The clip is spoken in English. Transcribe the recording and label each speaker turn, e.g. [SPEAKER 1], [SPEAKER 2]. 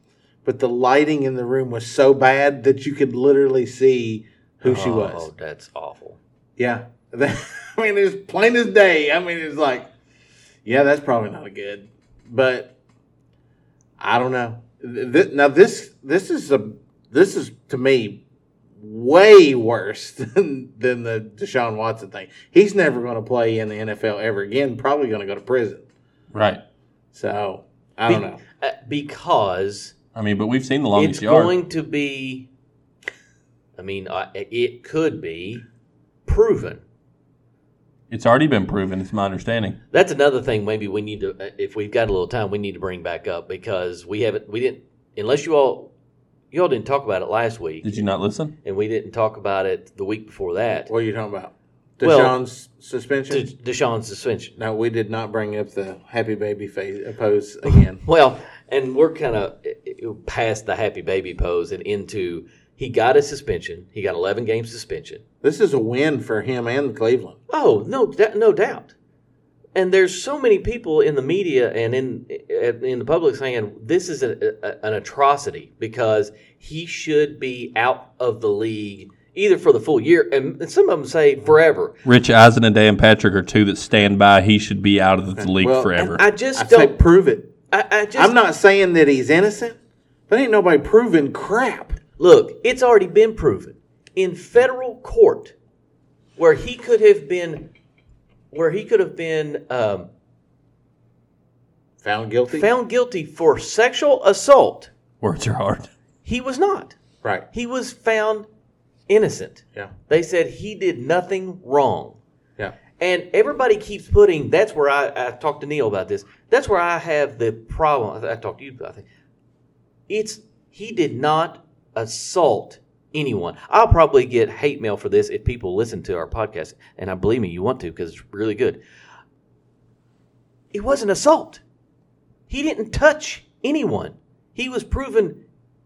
[SPEAKER 1] But the lighting in the room was so bad that you could literally see who she was.
[SPEAKER 2] Oh, that's awful.
[SPEAKER 1] Yeah. I mean, it's plain as day. I mean, it's like, yeah, that's probably not a good. But I don't know. Th- th- Now this this is a this is to me way worse than, than the Deshaun Watson thing. He's never going to play in the NFL ever again. Probably going to go to prison.
[SPEAKER 3] right.
[SPEAKER 1] So I don't know.
[SPEAKER 2] Uh, because
[SPEAKER 3] I mean, but we've seen the longest
[SPEAKER 2] it's
[SPEAKER 3] yard.
[SPEAKER 2] going to be, I mean, I, it could be proven.
[SPEAKER 3] it's already been proven. It's my understanding.
[SPEAKER 2] That's another thing. Maybe we need to, uh, if we've got a little time, we need to bring back up because we haven't, we didn't, unless you all, you all didn't talk about it last week,
[SPEAKER 3] Did you not listen?
[SPEAKER 2] and we didn't talk about it the week before that.
[SPEAKER 1] What are you talking about?
[SPEAKER 2] Well-
[SPEAKER 1] Deshaun's suspension.
[SPEAKER 2] De- Deshaun's suspension.
[SPEAKER 1] no, we did not bring up the happy baby face uh, pose again.
[SPEAKER 2] Well, and we're kind of past the happy baby pose and into he got a suspension. He got 11 game suspension.
[SPEAKER 1] this is a win for him and Cleveland.
[SPEAKER 2] Oh no, da- no doubt. And there's so many people in the media and in in the public saying this is a, a, an atrocity because he should be out of the league either for the full year and, and some of them say forever.
[SPEAKER 3] Rich Eisen and Dan Patrick are two that stand by. He should be out of the league
[SPEAKER 1] Well,
[SPEAKER 3] forever.
[SPEAKER 2] I just
[SPEAKER 1] I say
[SPEAKER 2] don't.
[SPEAKER 1] prove it.
[SPEAKER 2] I, I just
[SPEAKER 1] I'm not saying that he's innocent, but ain't nobody proving crap.
[SPEAKER 2] Look, it's already been proven in federal court where he could have been where he could have been um,
[SPEAKER 1] Found guilty.
[SPEAKER 2] found guilty for sexual assault.
[SPEAKER 3] Words are hard.
[SPEAKER 2] He was not.
[SPEAKER 1] right.
[SPEAKER 2] He was found innocent.
[SPEAKER 1] Yeah.
[SPEAKER 2] They said he did nothing wrong.
[SPEAKER 1] Yeah.
[SPEAKER 2] And everybody keeps putting that's where I, I talked to Neil about this. That's where I have the problem. I th- I talked to you about it. It's he did not assault anyone. I'll probably get hate mail for this if people listen to our podcast, and I believe me, you want to because it's really good. It wasn't assault. He didn't touch anyone. He was proven